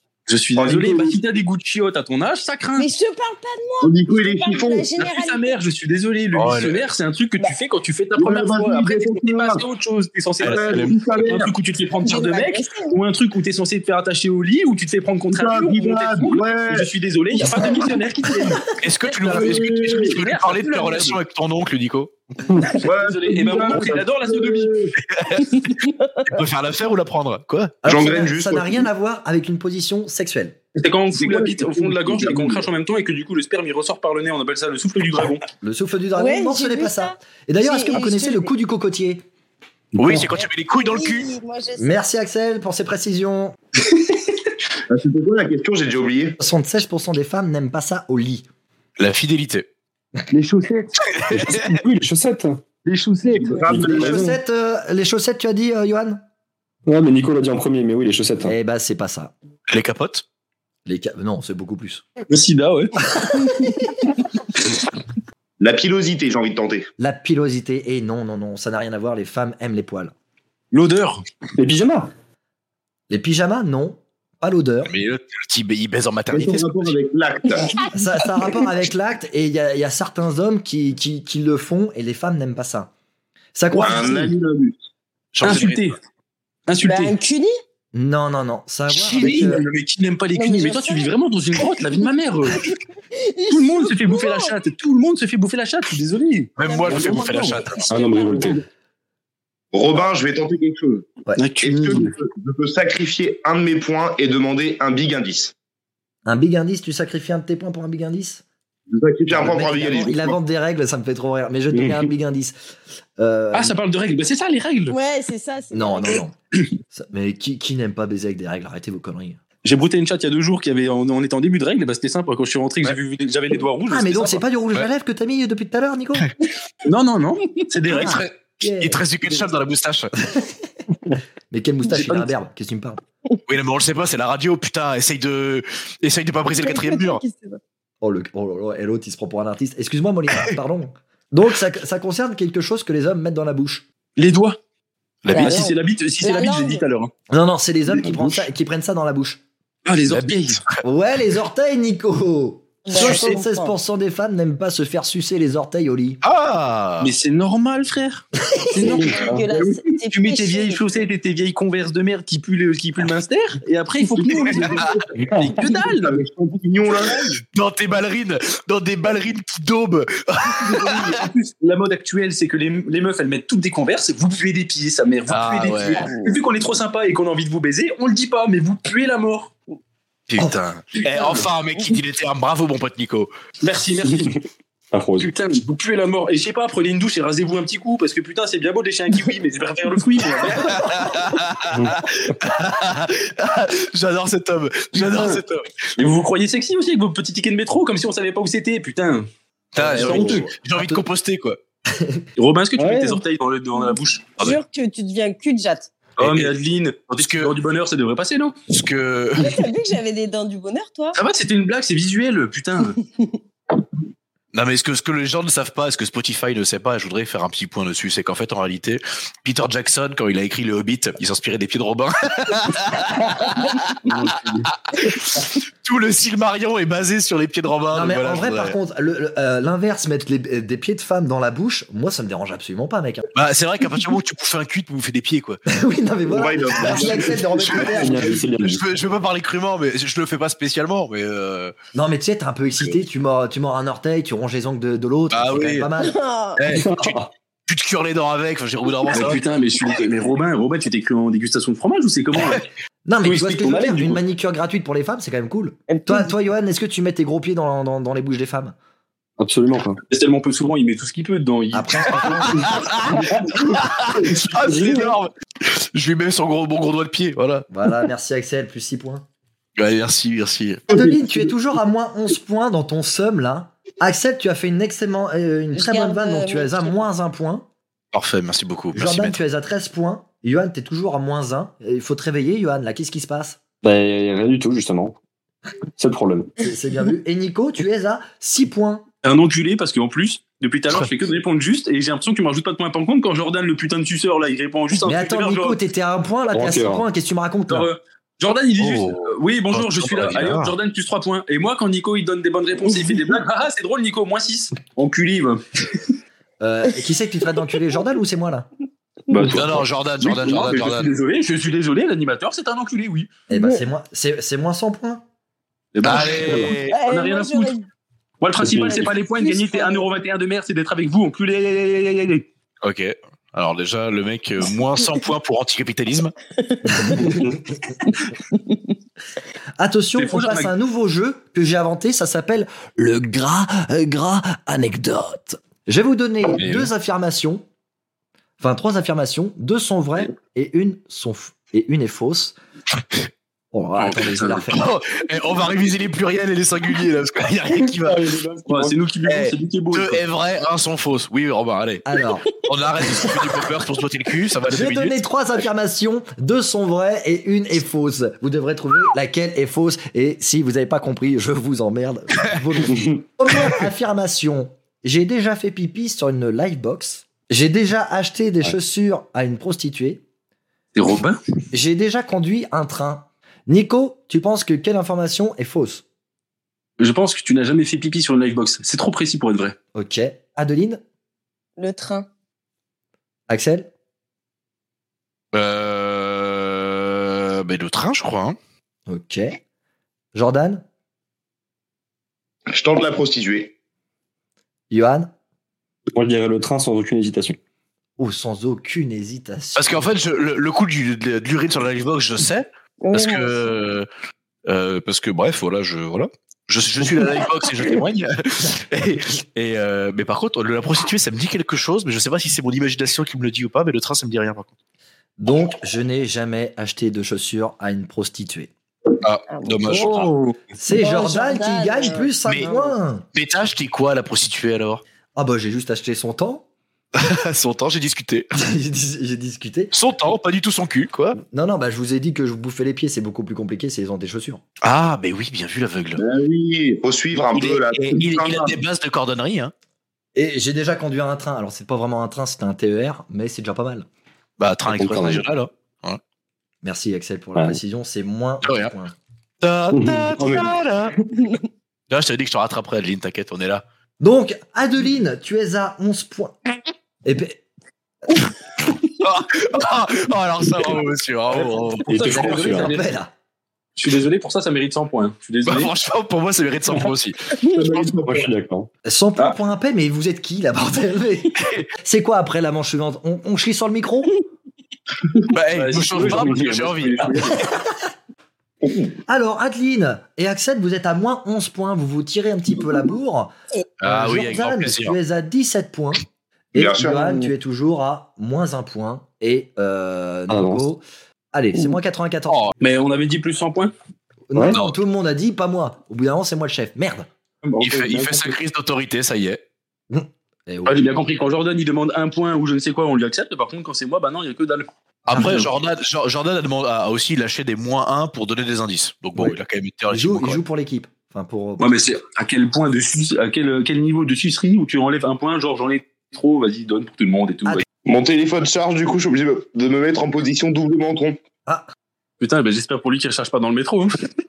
Je suis Oh, désolé, les bah si t'as des goûts de chiottes à ton âge, ça craint. Mais je te parle pas Du coup, il de, est parle de chiffon. la Ça pue sa généralité. mère, je suis désolé. Le Oh, le- missionnaire, c'est un truc que tu fais quand tu fais ta première bah, fois. oui, Après, c'est t'es ça. passé à autre chose. T'es censé Ah, faire c'est le- un truc où tu te fais prendre tir Bah, de mec, ou un truc où t'es censé te faire attacher au lit, ou tu te fais prendre contre un mur, ou on t'étrangle. Ouais. Je suis désolé, il n'y a pas de missionnaire qui t'aime. Est-ce que tu nous est-ce que tu- est-ce que tu veux nous parler de ta relation avec ton oncle, Nico Désolé. Et ben, mon oncle, il adore la sodomie. Tu peux faire la faire ou la prendre Quoi Alors, J'en ça graine n'a- juste, Ah, Ça n'a ouais. rien à voir avec une position sexuelle. C'est quand on fout quoi la bite au fond de la gorge et qu'on Oui. crache en même temps et que du coup le sperme il ressort par le nez, on appelle ça le souffle du dragon. Le souffle du dragon, Ouais, non, j'ai ce n'est vu pas ça. Et d'ailleurs, est-ce que J'ai- vous j'ai- connaissez le coup du cocotier Oui, c'est quand tu mets les couilles dans le cul. Oui, moi, je sais. Merci Axel pour ces précisions. Ah, C'était quoi la question J'ai déjà oublié. 76% des femmes n'aiment pas ça au lit. La fidélité. Les chaussettes. oui, les chaussettes. Les chaussettes. Les chaussettes, euh, les chaussettes tu as dit, euh, Johan Ouais, mais Nico l'a dit en premier, mais oui, les chaussettes. Eh bah, c'est pas ça. Les capotes. Les ca- Non, c'est beaucoup plus. Le sida, ouais. La pilosité, j'ai envie de tenter. La pilosité, et non, non, non, ça n'a rien à voir, les femmes aiment les poils. L'odeur. Les pyjamas. Les pyjamas, non, pas l'odeur. Mais le, le petit il baise en Quel est maternité. ton rapport avec l'acte Ça, ça a un rapport avec l'acte, et il y, a- il y a certains hommes qui, qui, qui le font, et les femmes n'aiment pas ça. Ça Un consiste... ami d'un but. Genre, c'est- Insulté. Bah, Insulté. un cuni Non, non, non, ça a à voir avec... Chili, euh, mais qui n'aime pas les Non, cunis mais Mais je toi, tu sais. vis vraiment dans une grotte, la vie de ma mère. Tout le monde se fait bouffer la chatte. Tout le monde se fait bouffer la chatte. Je suis désolé. Même moi, je me fais bouffer la chatte. Ah, Un homme révolté. Robin, je vais tenter quelque chose. Un Est-ce cuni. que je peux- je peux sacrifier un de mes points et demander un big indice Un big indice, tu sacrifies un de tes points pour un big indice Je sacrifie un point Le pour un mec, big il indice. invente- Il invente des règles, ça me fait trop rire, mais je te mets un big indice. Euh, Ah, ça parle de règles. Bah, c'est ça, les règles. Ouais, c'est ça. c'est- Non, non, non. Ça- mais qui, qui n'aime pas baiser avec des règles Arrêtez vos conneries. J'ai brouté une chatte il y a deux jours qui avait, on, on était en début de règles. Bah, c'était simple. Quand je suis rentré, que j'ai vu- j'avais les doigts rouges. Ah, mais c'était donc c'est sympa. pas du rouge à Ouais. lèvres que t'as mis depuis tout à l'heure, Nico Non, non, non. C'est des Il règles. te reste- Yeah. il te reste du ketchup dans la moustache. Mais quelle moustache, J'ai il a pas un berbe. Qu'est-ce que tu me parles Oui, non, mais on le sait pas, c'est la radio, putain. Essaye de, essaye de pas briser le quatrième mur. Oh, le, oh, là là, et l'autre, il se prend pour un artiste. Excuse-moi, Molina, pardon. Donc ça, ça concerne quelque chose que les hommes mettent dans la bouche. Les doigts. La Bah, Ah, bite. si c'est la bite, si c'est La la bite, j'ai langue. dit tout à l'heure. hein. Non, non, c'est les hommes qui la prennent, bouche. ça, qui prennent ça dans la bouche. Ah, les La orteils. Ouais, les orteils, Nico Ouais, 76% des femmes n'aiment pas se faire sucer les orteils au lit. Ah Mais c'est normal, frère. C'est C'est normal. dégueulasse. C'est Tu mets tes péché. vieilles chaussettes et tes vieilles converses de merde qui puent le, qui puent le minster, et après il faut que nous on les Mais que dalle Mignon, là. Dans tes ballerines, dans des ballerines qui daubent. En plus, la mode actuelle, c'est que les, les meufs, elles mettent toutes des converses, vous puez des pieds, sa mère, vous Ah, puez des ouais. pieds. Et vu qu'on est trop sympa et qu'on a envie de vous baiser, on le dit pas, mais vous puez la mort. Putain. Eh, enfin, un mec qui dit les termes. Bravo, mon pote Nico. Merci, merci. Pas rose. Oh, Putain, mais vous puez la mort. Et je sais pas, prenez une douche et rasez-vous un petit coup, parce que putain, c'est bien beau de lécher un kiwi, mais je préfère le fruit. mais- J'adore cet homme. J'adore cet homme. Mais vous vous croyez sexy aussi avec vos petits tickets de métro, comme si on savait pas où c'était, putain. Putain, J'ai C'est envie, honteux. de- j'ai envie de composter, quoi. Robin, est-ce que tu Ouais. mets tes orteils dans, le- dans la bouche Ah, bah, Je Jure que tu deviens cul de jatte. Oh, Et- mais Adeline, quand Parce tu que- que... du bonheur, ça devrait passer, non Parce que. Toi, T'as vu que j'avais des dents du bonheur, toi Ça va, c'était une blague, c'est visuel, putain. Non, mais ce que, ce que les gens ne savent pas, ce que Spotify ne sait pas, je voudrais faire un petit point dessus, c'est qu'en fait, en réalité, Peter Jackson, quand il a écrit Le Hobbit, il s'inspirait des pieds de Robin. Tout le Silmarion est basé sur les pieds de Robin. non, donc mais Ah, voilà, en je vrai, voudrais- par contre, le- le- euh, l'inverse, mettre les- des pieds de femmes dans la bouche, moi, ça me dérange absolument pas, mec. Bah, c'est vrai qu'à partir du moment où tu bouffes un cul, tu bouffes des pieds, quoi. oui, non, mais voilà. Ouais, il a- Merci Axel de remettre le terme. C'est bien dit, c'est bien dit. Je veux, je veux pas parler crûment, mais je le fais pas spécialement, mais euh... Non, mais tu sais, t'es un peu excité, tu mords, tu mords un orteil, tu ronges les ongles de, de l'autre, Ah c'est quand oui. même pas mal. Ah, eh, tu, tu te cures les dents avec, enfin, j'ai au bout d'un moment, ça Ah, va. putain, mais, je suis... mais Robin, Robin, tu t'es cru en dégustation de fromage ou c'est comment là Non, mais Oui, tu vois ce c'est que je veux ton dire, avis, une quoi. manicure gratuite pour les femmes, c'est quand même cool. elle me Toi, pousse. toi Johan, est-ce que tu mets tes gros pieds dans, dans, dans les bouches des femmes Absolument, quoi. C'est tellement peu souvent, il met tout ce qu'il peut dedans. Il... Après, franchement, Ah, c'est énorme Je lui mets son gros, mon gros doigt de pied, voilà. voilà, merci Axel, plus 6 points. Ouais, merci, merci. Adeline, tu es toujours à moins 11 points dans ton somme là. Axel, tu as fait une, excellent, euh, une Je très bonne garde, vanne, donc euh, tu as mes à pieds. moins 1 point. Parfait, merci beaucoup. Merci, Jordan, maître. tu es à 13 points. Johan, t'es toujours à moins 1. Il faut te réveiller, Johan, là. Qu'est-ce qui se passe Bah, y a rien du tout, justement. C'est le problème. C'est c'est bien vu. Et Nico, tu es à 6 points. Un enculé parce qu'en plus, depuis tout à l'heure, je fais que de répondre juste et j'ai l'impression que tu me rajoutes pas de points par contre quand Jordan, le putain de suceur, là, il répond juste un Mais truc tout à attends, l'heure, Nico, genre- t'étais à 1 point, là, t'es à 6 Rancœur. points. Qu'est-ce que tu me racontes genre, là euh, Jordan, il dit Oh. juste euh, Oui, bonjour, je suis là. Oh, Allez hop, bizarre. Jordan, plus 3 points. Et moi, quand Nico, il donne des bonnes réponses, il fait des blagues. Ah, ah, c'est drôle, Nico, moins 6. Enculé, va. Euh, Qui c'est que tu traites d'enculé Jordan ou c'est moi là Non, Bah, non, Jordan, Jordan, Jordan, Je suis Jordan. désolé, je suis désolé, l'animateur, c'est un enculé, oui. Eh ben, c'est moi. C'est c'est moins 100 points. Bah, allez Eh, eh, on a rien à foutre. Moi, le principal, c'est pas les points de gagner tes 1,21€ de merde, c'est d'être avec vous, enculé. Ok. Alors déjà, le mec, euh, moins 100 points pour anticapitalisme. Attention, C'est on faux, passe Jordan. à un nouveau jeu que j'ai inventé. Ça s'appelle le gras, euh, gras anecdote. Je vais vous donner Mais deux affirmations. Enfin, trois affirmations. Deux sont vraies et une, sont f- et une est fausse. Oh, attendez, je vais la refaire. Oh, eh, on va réviser les pluriels et les singuliers, là, parce qu'il n'y a rien qui va. Ouais, c'est nous qui buvons, Eh, c'est nous qui est beau. Deux quoi. est vrai, un sont fausses. Oui, Robin, allez. Alors, On arrête de se faire du poker pour se botter le cul, ça va Je deux vais minutes. donner trois affirmations, deux sont vraies et une est fausse. Vous devrez trouver laquelle est fausse et si vous n'avez pas compris, je vous emmerde. volontiers. Première affirmation, j'ai déjà fait pipi sur une livebox. J'ai déjà acheté des chaussures à une prostituée. C'est Robin J'ai déjà conduit un train. Nico, tu penses que quelle information est fausse Je pense que tu n'as jamais fait pipi sur une livebox. C'est trop précis pour être vrai. Ok. Adeline Le train. Axel Euh... Mais le train, je crois. hein. Ok. Jordan Je tente la prostituée. Johan Moi, je dirais le train sans aucune hésitation. Oh, sans aucune hésitation. Parce qu'en fait, je- le, le coup du- de, de l'urine sur la livebox, je sais. Parce que... euh, parce que, bref, voilà, je... Voilà. Je, je suis à la livebox et je témoigne. Et, et, euh, mais par contre, la prostituée, ça me dit quelque chose, mais je sais pas si c'est mon imagination qui me le dit ou pas, mais le train, ça me dit rien par contre. Donc, je n'ai jamais acheté de chaussures à une prostituée. Ah, bon. Dommage. C'est Oh, Jordan, Jordan, qui gagne euh, plus 5 mais- points. Mais t'as acheté quoi, la prostituée, alors Ah bah j'ai juste acheté son temps. Son temps, j'ai discuté. j'ai dis- j'ai discuté. Son temps, pas du tout son cul, quoi. Non, non, bah je vous ai dit que je vous bouffais les pieds, c'est beaucoup plus compliqué, c'est ont des chaussures. Ah, mais oui, bien vu l'aveugle. Ah oui, faut suivre un Il, peu est- là. Ah. il- il- il a des bases de cordonnerie. Hein. Et j'ai déjà conduit un train, alors c'est pas vraiment un train, c'était un TER, mais c'est déjà pas mal. Bah, train Bon, express quand même. régional. Hein. Merci Axel pour la Ouais. précision, c'est moins De rien. un point. Ta, ta, Oh, mais- ta, la. Là, je t'avais dit que je te rattraperais, Adeline, t'inquiète, on est là. Donc, Adeline, tu es à 11 points. Et ben, Ah, oh, alors ça, bravo, monsieur. bravo, bravo. Il Je était suis fort, désolé, hein. ça celui-là. mérite- ouais, là. je suis désolé, pour ça, ça mérite 100 points. Je suis Bah, désolé. franchement, pour moi, ça mérite 100 points aussi. Moi, je suis d'accord. 100 points Ah. pour un paix, mais vous êtes qui là, bordel Mais- C'est quoi après la manche suivante on, on chie sur le micro Bah, hey, Ouais, me si tu change veux, pas je parce peux que j'ai le Euh, envie. dire, je peux le dire. Alors, Adeline et Axel, vous êtes à moins 11 points. Vous vous tirez un petit peu la bourre. Ah Euh, oui, avec grand Jordan, plaisir. tu es à 17 points. Et Bien sûr. Johan, tu es toujours à moins 1 point. Et euh, Ah, Nico- Allez, c'est moins 94. Oh, Mais on avait dit plus 100 points non, ouais. non, tout le monde a dit, pas moi. Au bout d'un moment, c'est moi le chef. Merde. il fait, il fait sa crise d'autorité, ça y est. Eh oui. Ah, Ouais, Ah, J'ai bien compris. Quand Jordan, il demande un point ou je ne sais quoi, on lui accepte. Par contre, quand c'est moi, bah non, il n'y a que dalle. Après, Ah, Jordan, Jo- Jordan a, demandé- a aussi lâché des moins 1 pour donner des indices. Donc bon, Ouais. il a quand même été il, relativement joue, il correct. joue pour l'équipe. Enfin, pour. Ouais, mais c'est à quel point de suce- à quel, quel niveau de sucerie où tu enlèves un point, genre j'en ai trop, vas-y, donne pour tout le monde et tout. Ah, ouais. Mon téléphone charge, du coup, je suis obligé de me mettre en position double menton. Putain, bah, j'espère pour lui qu'il ne recharge pas dans le métro. hein.